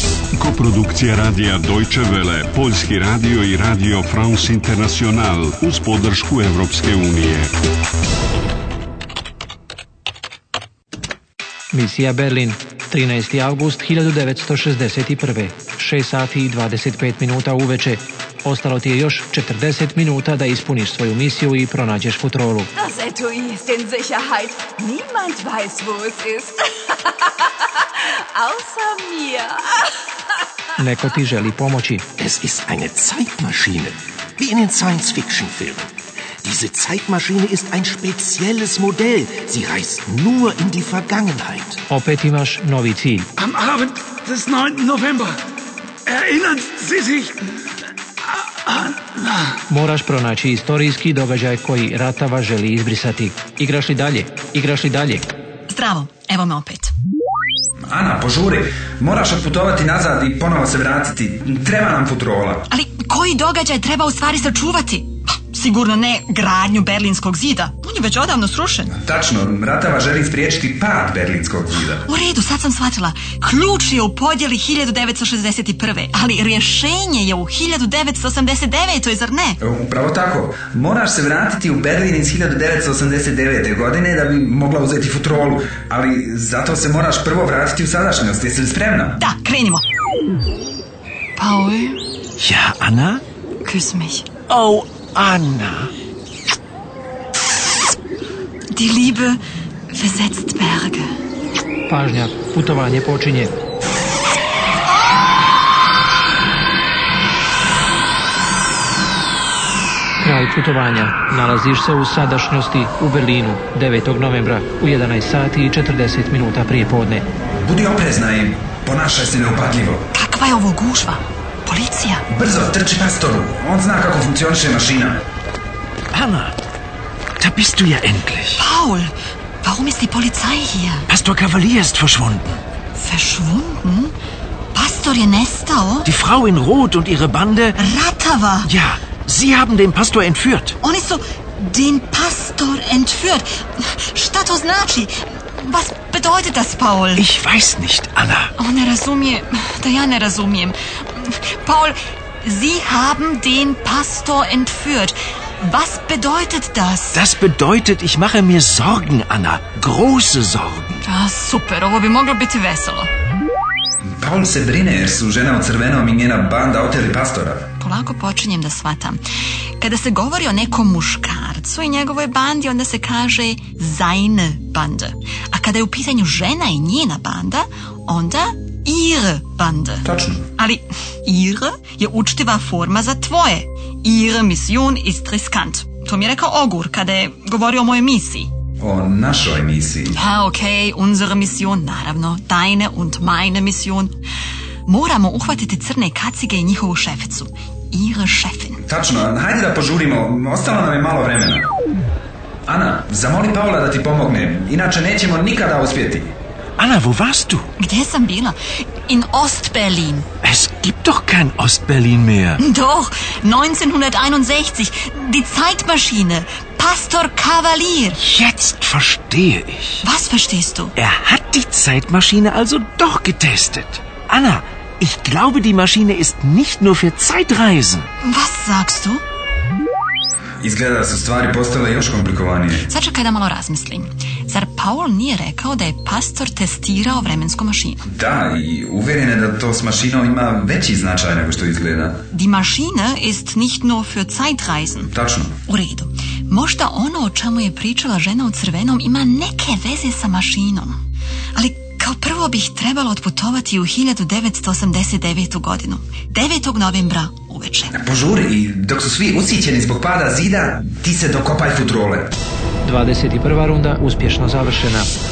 Koprodukcija radija Deutsche Welle, Poljski radio i radio France International uz podršku Europske unije. Misija Berlin, 13. august 1961. 6 sati i 25 minuta uveče. Ostalo ti je još 40 minuta da ispuniš svoju misiju i pronađeš futrolu. Das Etui ist in Sicherheit. Niemand weiß, wo es ist. Außer mir. Neko ti želi pomoći. Es ist eine Zeitmaschine, wie in den Science-Fiction-Filmen. Diese Zeitmaschine ist ein spezielles Modell. Sie reist nur in die Vergangenheit. Opet imaš novi cilj. Am Abend des 9. November erinnern Sie sich an. Moraš pronaći istorijski događaj koji Ratava želi izbrisati. Igraš li dalje? Igraš li dalje? Zdravo, evo me opet. Ana, požuri, moraš otputovati nazad i ponovo se vratiti. Treba nam futrola. Ali koji događaj treba u stvari sačuvati? Pa, sigurno ne gradnju Berlinskog zida. On je već odavno srušen. Tačno, Ratava želi spriječiti pad Berlinskog zida. U redu, sad sam shvatila. Ključ je u podjeli 1961. Ali rješenje je u 1989. zar ne? E, Upravo tako. Moraš se vratiti u Berlin iz 1989. godine da bi mogla uzeti futrolu. Ali zato se moraš prvo vratiti u sadašnjost. Jesi li spremna? Da, krenimo. Paul, Ja, Anna? küss mich. Oh, Anna. Die Liebe versetzt Berge. Pažnja, putovanje počinje. Kraj putovanja. Nalaziš se u sadašnjosti u Berlinu 9. novembra u 11 sati i 40 minuta prije podne. Budi oprezna i ponašaj se neupadljivo. Kakva je ovo gužva? Policija? Brzo, trči pastoru. On zna kako funkcioniše mašina. Anna, da bist du ja endlich. Paul, warum ist die Polizei hier? Pastor Cavalier ist verschwunden. Verschwunden? Pastor je nestao? Die Frau in Rot und ihre Bande. Ratava! Ja, sie haben den Pastor entführt. Oni su den Pastor entführt. Šta to znači? Was bedeutet das, Paul? Ich weiß nicht, Anna. On Oh, ne razumije, da ja ne razumijem. Paul, Sie haben den Pastor entführt. Was bedeutet das? Das bedeutet, ich mache mir Sorgen, Anna. Große Sorgen. A, Ah, super, ovo bi moglo biti veselo. Paul se brine jer su žena u crvenom i njena banda oteli pastora. Polako počinjem da shvatam. Kada se govori o nekom muškarcu i njegovoj bandi, onda se kaže seine Bande. A kada je u pitanju žena i njena banda, onda ihre Bande. Tačno. Ali ihre je učtiva forma za tvoje. Ihre Mission ist riskant. To mi je rekao Ogur kada je govorio o mojoj misiji. O našoj misiji. Pa okej, unsere Mission, naravno. Deine und meine Mission. Moramo uhvatiti crne kacige i njihovu šeficu. Ihre Chefin. Tačno, hajde da požurimo, ostalo nam je malo vremena. Ana, zamoli Paula da ti pomogne, inače nećemo nikada uspjeti. Anna, wo warst du? Gdje sam bila? In Ostberlin. Es gibt doch kein Ostberlin mehr. Doch, 1961. Die Zeitmaschine. Pastor Kavalier. Jetzt verstehe ich. Was verstehst du? Er hat die Zeitmaschine also doch getestet. Anna, ich glaube, die Maschine ist nicht nur für Zeitreisen. Was sagst du? Izgleda da su stvari postale još komplikovanije. Sačekaj da malo razmislim. Zar Paul nije rekao da je pastor testirao vremensku mašinu? Da, i uvjeren je da to s mašinom ima veći značaj nego što izgleda. Die Maschine ist nicht nur für Zeitreisen. Tačno. U redu. Možda ono o čemu je pričala žena u crvenom ima neke veze sa mašinom. Ali kao prvo bih trebala otputovati u 1989. godinu. 9. novembra uveče. Požuri i dok su svi usićeni zbog pada zida, ti se dokopaj futrole. 21. runda uspješno završena.